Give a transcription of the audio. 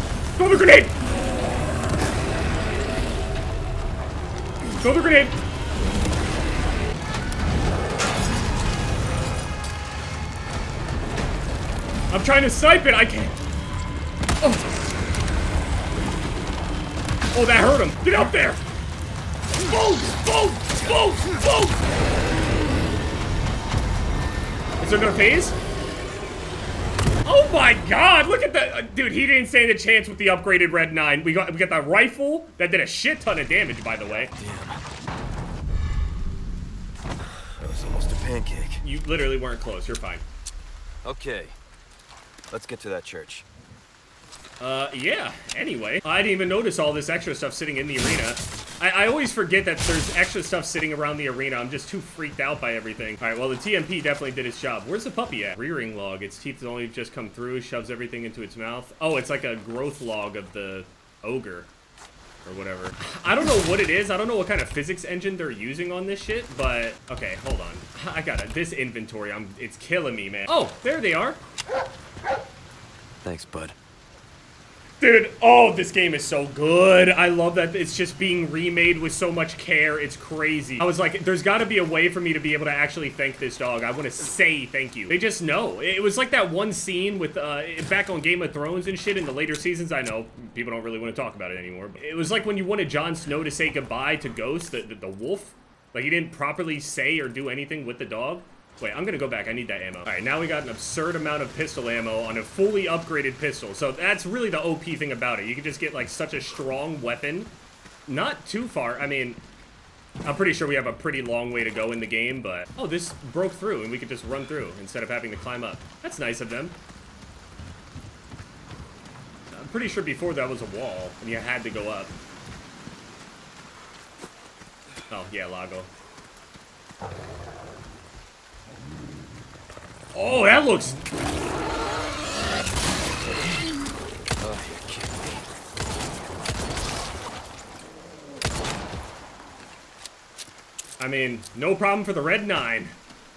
I'm trying to snipe it, I can't. Oh. Oh, that hurt him. Get up there! Boom! Boom! Boom! Boom! Is there gonna phase? Oh my god! Look at that, uh, dude. He didn't stand a chance with the upgraded Red Nine. We got we got that rifle that did a shit ton of damage, by the way. That was almost a pancake. You literally weren't close. You're fine. Okay. Let's get to that church. Uh, yeah. Anyway, I didn't even notice all this extra stuff sitting in the arena. I, I always forget that there's extra stuff sitting around the arena. I'm just too freaked out by everything. All right, well, the TMP definitely did its job. Where's the puppy at? Rearing log. Its teeth only just come through, shoves everything into its mouth. Oh, it's like a growth log of the ogre or whatever. I don't know what it is. I don't know what kind of physics engine they're using on this shit, but okay, hold on. I got it. This inventory, I'm it's killing me, man. Oh, there they are. Thanks, bud. Dude, oh, this game is so good. I love that it's just being remade with so much care. It's crazy. I was like, there's got to be a way for me to be able to actually thank this dog. I want to say thank you. They just know. It was like that one scene with, uh, back on Game of Thrones and shit in the later seasons. I know people don't really want to talk about it anymore. But it was like when you wanted Jon Snow to say goodbye to Ghost, the, the, the wolf. Like, he didn't properly say or do anything with the dog. Wait, I'm gonna go back. I need that ammo. All right, now we got an absurd amount of pistol ammo on a fully upgraded pistol. So that's really the OP thing about it. You can just get like such a strong weapon. Not too far. I mean, I'm pretty sure we have a pretty long way to go in the game, but... Oh, this broke through and we could just run through instead of having to climb up. That's nice of them. I'm pretty sure before that was a wall and you had to go up. Oh, yeah, Lago. Oh, that looks Oh, you're kidding me. I mean, no problem for the Red 9.